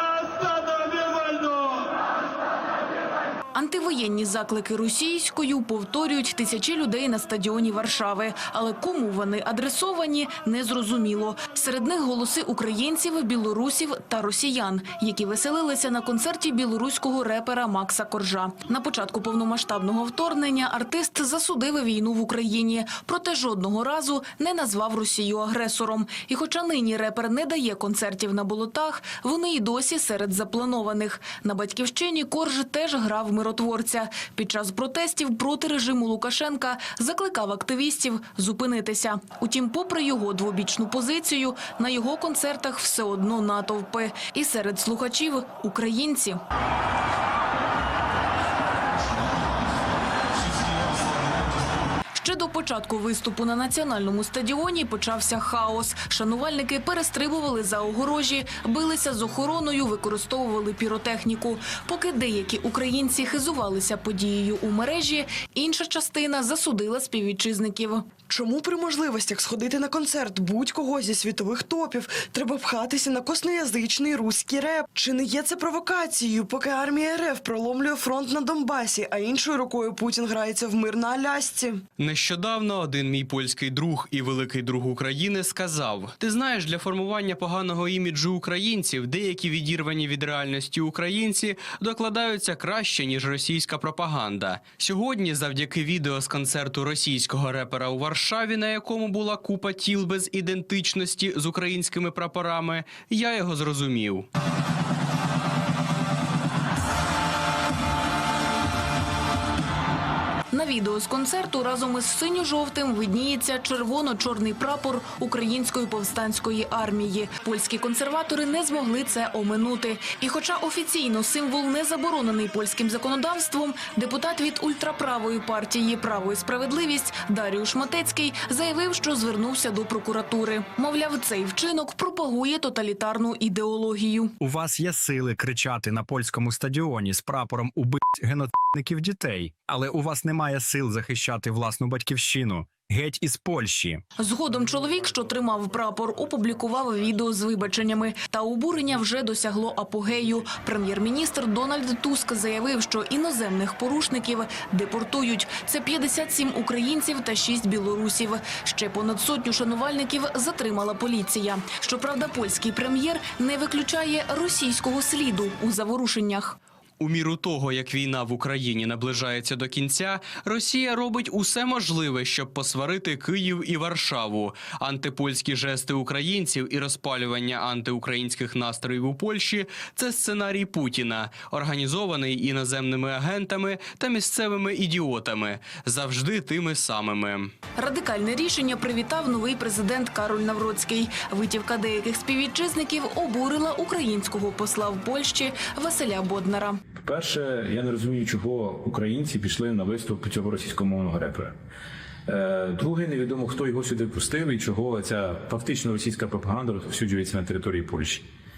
Антивоєнні заклики російською повторюють тисячі людей на стадіоні Варшави. Але кому вони адресовані, незрозуміло. Серед них голоси українців, білорусів та росіян, які веселилися на концерті білоруського репера Макса Коржа. На початку повномасштабного вторгнення артист засудив війну в Україні, проте жодного разу не назвав Росію агресором. І хоча нині репер не дає концертів на болотах, вони й досі серед запланованих. На батьківщині Корж теж грав миротворця. Під час протестів проти режиму Лукашенка закликав активістів зупинитися. Утім, попри його двобічну позицію, на його концертах все одно натовпи. І серед слухачів українці. Ще до початку виступу на національному стадіоні почався хаос. Шанувальники перестрибували за огорожі, билися з охороною, використовували піротехніку. Поки деякі українці хизувалися подією у мережі, інша частина засудила співвітчизників. Чому при можливостях сходити на концерт будь-кого зі світових топів треба пхатися на косноязичний руський реп? Чи не є це провокацією, поки армія РФ проломлює фронт на Донбасі, а іншою рукою Путін грається в мир на Алясці? Нещодавно один мій польський друг і великий друг України сказав: Ти знаєш, для формування поганого іміджу українців деякі відірвані від реальності українці докладаються краще ніж російська пропаганда. Сьогодні, завдяки відео з концерту російського репера у Варшаві, на якому була купа тіл без ідентичності з українськими прапорами, я його зрозумів. На відео з концерту разом із синьо-жовтим видніється червоно-чорний прапор Української повстанської армії. Польські консерватори не змогли це оминути. І, хоча офіційно символ не заборонений польським законодавством, депутат від ультраправої партії Право і справедливість Даріуш Матецький заявив, що звернувся до прокуратури. Мовляв, цей вчинок пропагує тоталітарну ідеологію. У вас є сили кричати на польському стадіоні з прапором убить геноцидників дітей, але у вас немає сил захищати власну батьківщину. Геть із Польщі. Згодом чоловік, що тримав прапор, опублікував відео з вибаченнями. Та обурення вже досягло апогею. Прем'єр-міністр Дональд Туск заявив, що іноземних порушників депортують. Це 57 українців та 6 білорусів. Ще понад сотню шанувальників затримала поліція. Щоправда, польський прем'єр не виключає російського сліду у заворушеннях. У міру того, як війна в Україні наближається до кінця, Росія робить усе можливе, щоб посварити Київ і Варшаву. Антипольські жести українців і розпалювання антиукраїнських настроїв у Польщі це сценарій Путіна, організований іноземними агентами та місцевими ідіотами, завжди тими самими. Радикальне рішення привітав новий президент Кароль Навроцький. Витівка деяких співвітчизників обурила українського посла в Польщі Василя Боднара. Перше, я не розумію, чого українці пішли на виступ цього російськомовного репера. Е, Друге, невідомо, хто його сюди пустив і чого ця фактично російська пропаганда розповсюджується на території Польщі.